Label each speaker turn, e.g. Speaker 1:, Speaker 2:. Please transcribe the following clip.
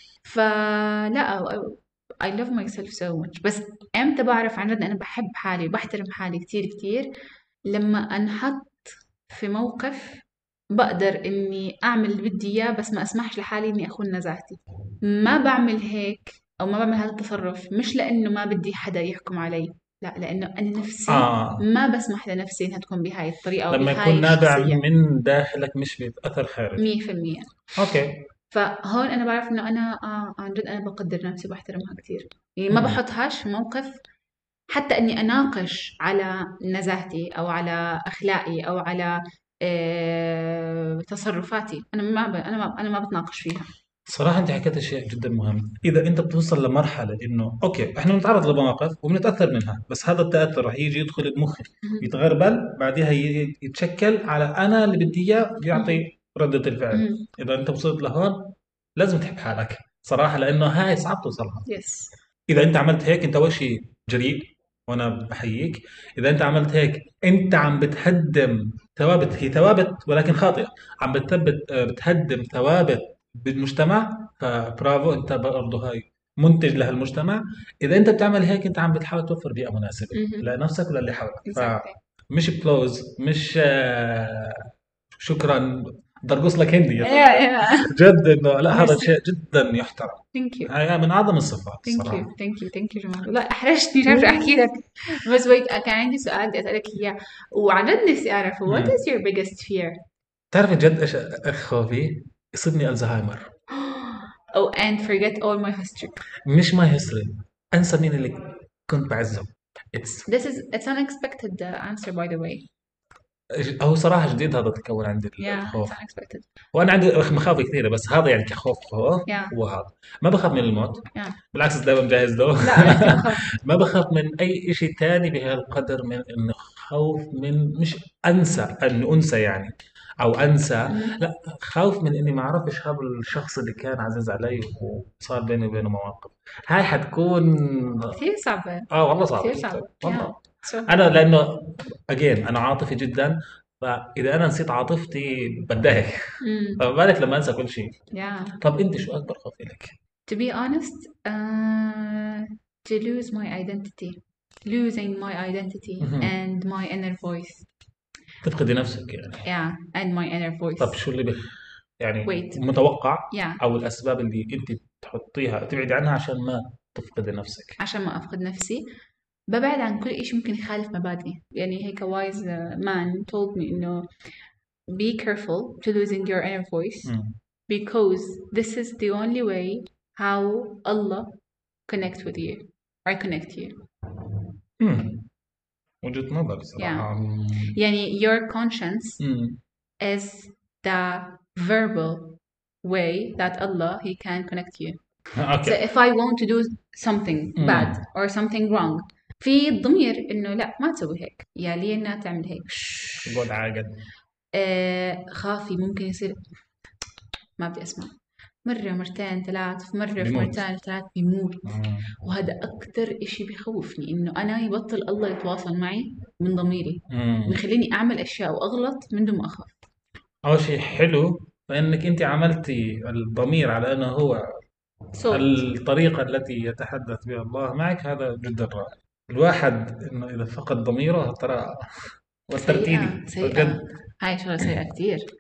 Speaker 1: فلا I love myself so much بس امتى بعرف عن جد انا بحب حالي وبحترم حالي كتير كتير لما انحط في موقف بقدر اني اعمل اللي بدي اياه بس ما اسمحش لحالي اني اخون نزاهتي ما بعمل هيك او ما بعمل هذا التصرف مش لانه ما بدي حدا يحكم علي لا لانه انا نفسي
Speaker 2: آه.
Speaker 1: ما بسمح لنفسي انها تكون بهاي الطريقه
Speaker 2: لما
Speaker 1: وبهاي
Speaker 2: يكون نابع
Speaker 1: الشخصيه
Speaker 2: من داخلك مش بأثر خارجي
Speaker 1: 100%
Speaker 2: اوكي
Speaker 1: فهون انا بعرف انه انا آه عن جد انا بقدر نفسي وبحترمها كثير يعني ما
Speaker 2: مم.
Speaker 1: بحطهاش في موقف حتى اني اناقش على نزاهتي او على اخلاقي او على آه، تصرفاتي انا ما ب... انا ما انا ما بتناقش فيها
Speaker 2: صراحة أنت حكيت أشياء جدا مهمة، إذا أنت بتوصل لمرحلة إنه أوكي إحنا بنتعرض لمواقف وبنتأثر منها، بس هذا التأثر رح يجي يدخل بمخي، يتغربل، بعدها ي- يتشكل على أنا اللي بدي إياه يعطي ردة الفعل،
Speaker 1: مهم.
Speaker 2: اذا انت وصلت لهون لازم تحب حالك صراحه لانه هاي صعب توصلها
Speaker 1: يس
Speaker 2: اذا انت عملت هيك انت اول شيء جريء وانا بحييك اذا انت عملت هيك انت عم بتهدم ثوابت هي ثوابت ولكن خاطئه عم بتثبت آه، بتهدم ثوابت بالمجتمع فبرافو انت برضه هاي منتج لهالمجتمع اذا انت بتعمل هيك انت عم بتحاول توفر بيئه مناسبه
Speaker 1: مهم.
Speaker 2: لنفسك وللي حولك ف...
Speaker 1: Exactly.
Speaker 2: مش بلوز مش آه، شكرا بدي ارقص لك هندي يا
Speaker 1: Yeah, yeah.
Speaker 2: جد انه لا هذا
Speaker 1: إيه. ميرسي.
Speaker 2: شيء جدا يحترم
Speaker 1: Thank you.
Speaker 2: هاي من اعظم الصفات
Speaker 1: ثانك
Speaker 2: صراحه
Speaker 1: يو ثانك يو ثانك يو جمال والله احرجتني مش عارفه احكي لك بس ويت كان عندي سؤال بدي اسالك اياه وعن جد نفسي اعرف
Speaker 2: مم.
Speaker 1: what is your biggest fear؟
Speaker 2: بتعرفي جد ايش خوفي؟ يصيبني الزهايمر
Speaker 1: Oh, and forget all my history.
Speaker 2: مش ماي هيستوري انسى مين اللي كنت بعزه اتس
Speaker 1: This is it's unexpected uh, answer by the way.
Speaker 2: هو صراحه جديد هذا تكون عندي
Speaker 1: Yeah,
Speaker 2: الخوف
Speaker 1: it's unexpected.
Speaker 2: وانا عندي مخاوف كثيره بس هذا يعني كخوف خوف
Speaker 1: Yeah.
Speaker 2: وهذا ما بخاف من الموت
Speaker 1: Yeah.
Speaker 2: بالعكس دائما جاهز له
Speaker 1: لا أنا كثير بخاف.
Speaker 2: ما بخاف من اي شيء ثاني بهالقدر من انه خوف من مش انسى ان انسى يعني او انسى خوف من اني ما اعرفش هذا الشخص اللي كان عزيز علي وصار بيني وبينه مواقف هاي حتكون
Speaker 1: كثير صعبة
Speaker 2: اه والله صعبة
Speaker 1: كثير
Speaker 2: جدا
Speaker 1: صعبة
Speaker 2: والله
Speaker 1: Yeah. So-
Speaker 2: انا لانه اجين انا عاطفي جدا فاذا انا نسيت عاطفتي بتضايق
Speaker 1: مم.
Speaker 2: فما بالك لما انسى كل شيء
Speaker 1: hmm, Yeah.
Speaker 2: طب انت شو اكبر خوف لك؟
Speaker 1: To be honest, uh, to lose my identity. Losing my identity
Speaker 2: Mhm.
Speaker 1: and my inner voice.
Speaker 2: تفقدي نفسك يعني
Speaker 1: Yeah, and my inner voice.
Speaker 2: طب شو اللي بي... يعني
Speaker 1: Wait.
Speaker 2: متوقع
Speaker 1: Yeah.
Speaker 2: او الاسباب اللي انت تحطيها تبعدي عنها عشان ما تفقدي نفسك
Speaker 1: عشان ما أفقد نفسي ببعد عن كل إشي ممكن يخالف مبادئي يعني هيك wise uh, man told me إنه be careful to losing your inner voice
Speaker 2: مم.
Speaker 1: because this is the only way how Allah connect with you or connect you
Speaker 2: مم. وجهة نظر صراحة
Speaker 1: يعني your conscience
Speaker 2: مم.
Speaker 1: is the verbal way that Allah he can connect you So
Speaker 2: اوكي
Speaker 1: if I want to do something
Speaker 2: Mm.
Speaker 1: bad or something wrong في ضمير انه لا ما تسوي هيك يا لينا تعمل هيك
Speaker 2: قول عاقد
Speaker 1: آه خافي ممكن يصير ما بدي اسمع مرة مرتين ثلاث في مرة في
Speaker 2: بيموت.
Speaker 1: مرتين ثلاث بيموت
Speaker 2: مم.
Speaker 1: وهذا أكتر إشي بخوفني إنه أنا يبطل الله يتواصل معي من ضميري
Speaker 2: مم.
Speaker 1: ويخليني أعمل أشياء وأغلط من دون ما أخاف
Speaker 2: اول شيء حلو لانك انت عملتي الضمير على انه هو
Speaker 1: so
Speaker 2: الطريقة التي يتحدث بها الله معك هذا جدا رائع الواحد انه اذا فقد ضميره ترى وترتيلي
Speaker 1: سيئة سيئة
Speaker 2: بجد
Speaker 1: هاي شغلة سيئة كتير